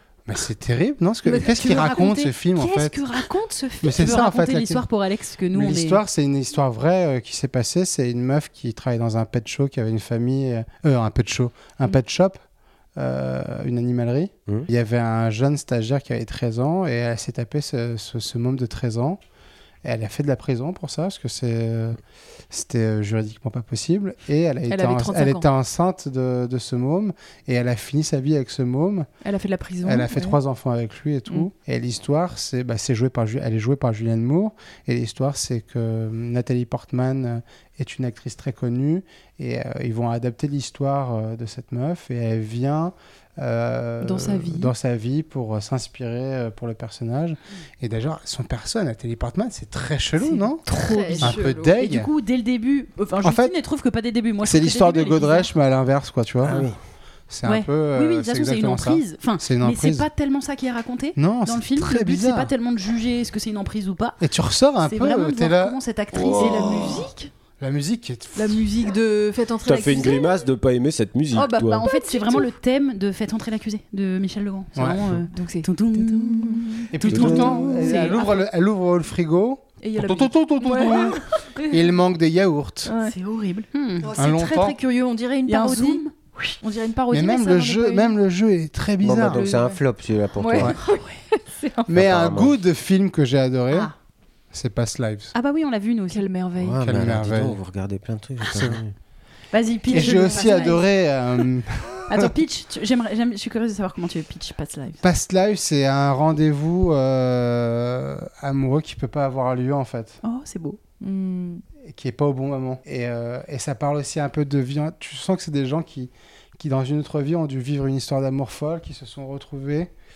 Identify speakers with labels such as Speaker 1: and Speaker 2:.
Speaker 1: Mais c'est terrible, non ce que-
Speaker 2: Mais
Speaker 1: Qu'est-ce qu'il raconte ce film en
Speaker 2: Qu'est-ce
Speaker 1: fait
Speaker 2: que raconte ce film
Speaker 1: Mais c'est ça, en fait,
Speaker 2: l'histoire pour Alex que nous.
Speaker 1: L'histoire, c'est une histoire vraie euh, qui s'est passée. C'est une meuf qui travaille dans un pet show, qui avait une famille, euh, euh, un pet show, un
Speaker 2: Mm.
Speaker 1: pet shop, euh, une animalerie.
Speaker 3: Mm.
Speaker 1: Il y avait un jeune stagiaire qui avait 13 ans et elle s'est tapé ce, ce, ce môme de 13 ans. Elle a fait de la prison pour ça, parce que euh, c'était euh, juridiquement pas possible. Et elle, a été,
Speaker 4: avait
Speaker 1: en-
Speaker 4: 35
Speaker 1: elle
Speaker 4: ans.
Speaker 1: était enceinte de, de ce môme. Et elle a fini sa vie avec ce môme.
Speaker 4: Elle a fait de la prison.
Speaker 1: Elle a fait
Speaker 4: ouais.
Speaker 1: trois enfants avec lui et tout.
Speaker 4: Mm.
Speaker 1: Et l'histoire, c'est, bah, c'est joué par, elle est jouée par Julianne Moore. Et l'histoire, c'est que Nathalie Portman euh, est une actrice très connue. Et euh, ils vont adapter l'histoire euh, de cette meuf. Et elle vient euh,
Speaker 4: Dans sa vie.
Speaker 1: dans sa vie pour euh, s'inspirer euh, pour le personnage. Et d'ailleurs, son personne, Nathalie Portman, c'est très chelou,
Speaker 2: C'est
Speaker 1: non?
Speaker 4: Trop
Speaker 1: Un peu
Speaker 2: Et
Speaker 1: deg.
Speaker 2: du coup, dès le début, enfin,
Speaker 1: En fait,
Speaker 2: elle trouve que pas dès le début. Moi,
Speaker 1: C'est l'histoire de
Speaker 2: le est
Speaker 1: Godrèche, mais à l'inverse, quoi, tu vois.
Speaker 3: Ah oui.
Speaker 1: C'est
Speaker 2: Ouais.
Speaker 1: un peu. euh,
Speaker 2: oui, oui, de toute
Speaker 1: c'est
Speaker 2: façon, c'est une
Speaker 1: ça.
Speaker 2: emprise. Enfin,
Speaker 1: C'est une
Speaker 2: mais c'est pas tellement ça qui est raconté.
Speaker 1: Non,
Speaker 2: Dans le
Speaker 1: c'est
Speaker 2: film,
Speaker 1: très
Speaker 2: le but, c'est
Speaker 1: bizarre.
Speaker 2: pas tellement de juger est-ce que c'est une emprise ou pas.
Speaker 1: Et tu ressors un
Speaker 2: C'est
Speaker 1: peu,
Speaker 2: vraiment de voir
Speaker 1: là.
Speaker 2: comment cette actrice et la musique.
Speaker 1: La musique est.
Speaker 4: La musique de Faites entrer
Speaker 3: T'as
Speaker 4: la
Speaker 3: fait une grimace de pas aimer cette musique,
Speaker 4: Oh, bah,
Speaker 3: toi.
Speaker 2: Bah, en fait, c'est vraiment le thème de Faites entrer l'accusé de Michel Legrand. C'est
Speaker 1: Ouais.
Speaker 2: vraiment. euh,
Speaker 4: Donc c'est.
Speaker 2: toutoum.
Speaker 1: Et puis
Speaker 2: Tout le temps,
Speaker 1: elle, ouvre le, elle ouvre le frigo.
Speaker 4: Et il
Speaker 1: manque des yaourts.
Speaker 4: Ouais.
Speaker 2: C'est horrible. Hmm.
Speaker 4: Oh, C'est très très curieux. On dirait une parodie. On dirait une parodie.
Speaker 1: Mais même le jeu, même le jeu est très
Speaker 3: Bon, bah,
Speaker 1: bizarre.
Speaker 3: donc c'est un flop celui-là pour
Speaker 4: Ouais.
Speaker 3: toi.
Speaker 1: Mais un goût de film que j'ai adoré,
Speaker 2: Ah.
Speaker 1: C'est Past Lives.
Speaker 2: Ah bah oui, on l'a vu nous aussi.
Speaker 4: Quelle merveille.
Speaker 3: Ouais,
Speaker 1: Quelle merveille.
Speaker 3: donc, vous regardez plein de trucs. pas.
Speaker 2: Vas-y, pitch.
Speaker 1: Et j'ai aussi
Speaker 2: Past Lives.
Speaker 1: adoré euh,
Speaker 2: Attends, pitch. J'aimerais, j'aime- je suis curieuse de savoir comment tu pitch Past Lives.
Speaker 1: Past Lives, c'est un rendez-vous euh, amoureux qui peut pas avoir lieu en fait,
Speaker 2: Oh, c'est beau.
Speaker 4: Hmm.
Speaker 1: et qui est pas au bon moment. Et, euh, et ça parle aussi un peu de vie. Tu sens que c'est des gens qui, qui dans une autre vie ont dû vivre une histoire d'amour folle, qui se sont retrouvés